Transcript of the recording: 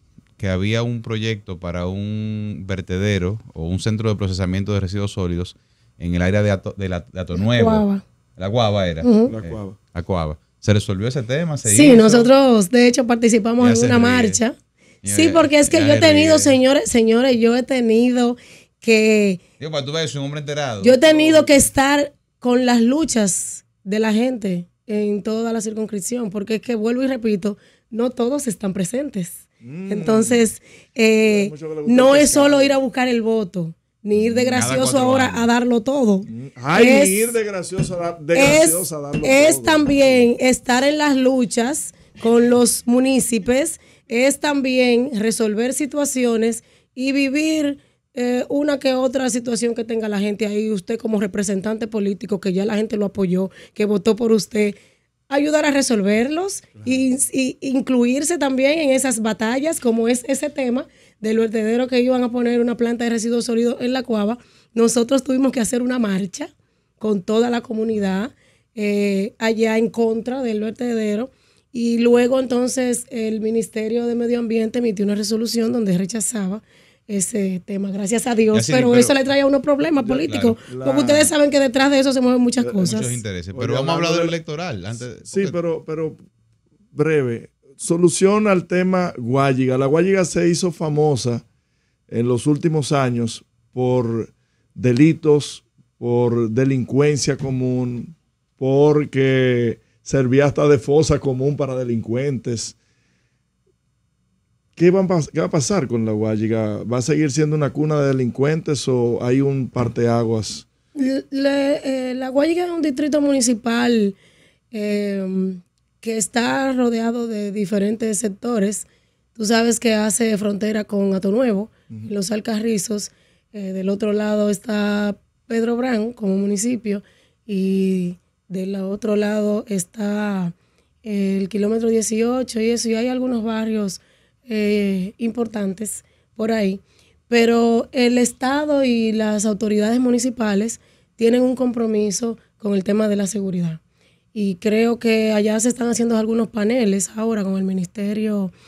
que había un proyecto para un vertedero o un centro de procesamiento de residuos sólidos en el área de, Ato, de la, de Ato Nuevo. Guava. La Guava era. La Eh, Cuava. la Guava. ¿Se resolvió ese tema? ¿Se Sí, hizo? nosotros de hecho participamos Ya en una ríe. marcha. Ya- Sí, porque es que yo he tenido, ríe. señores, señores, yo he tenido que Digo, para tú soy un hombre enterado. Yo he tenido que estar con las luchas de la gente en toda la circunscripción, porque es que vuelvo y repito, no todos están presentes. Entonces, eh, no es solo ir a buscar el voto, ni ir de gracioso ahora años. a darlo todo. Ay, Es- ir de gracioso a, de Es, gracioso a darlo es todo. también estar en las luchas con los municipios, es también resolver situaciones y vivir eh, una que otra situación que tenga la gente ahí, usted como representante político, que ya la gente lo apoyó, que votó por usted, ayudar a resolverlos y, y incluirse también en esas batallas, como es ese tema del vertedero que iban a poner una planta de residuos sólidos en la cuava. Nosotros tuvimos que hacer una marcha con toda la comunidad eh, allá en contra del vertedero. Y luego entonces el Ministerio de Medio Ambiente emitió una resolución donde rechazaba ese tema, gracias a Dios, pero, pero- eso le trae a unos problemas políticos, claro. porque ustedes saben que detrás de eso se mueven muchas cosas. Muchos intereses. Oye, Pero vamos a hablar hablando de lo de- electoral. Antes, Sí, porque- pero, pero breve. Solución al tema Guayiga. La Guayiga se hizo famosa en los últimos años por delitos, por delincuencia común, porque servía hasta de fosa común para delincuentes. ¿Qué va, a pas- qué va a pasar con la Guayiga? ¿Va a seguir siendo una cuna de delincuentes o hay un parteaguas? Le- eh, la Guayiga es un distrito municipal eh, que está rodeado de diferentes sectores. Tú sabes que hace frontera con Ato Nuevo, los Alcarrizos. Eh, del otro lado está Pedro Brán como municipio y del otro lado está el kilómetro 18 y eso. Y hay algunos barrios eh, importantes por ahí. Pero el Estado y las autoridades municipales tienen un compromiso con el tema de la seguridad. Y creo que allá se están haciendo algunos paneles ahora con el Ministerio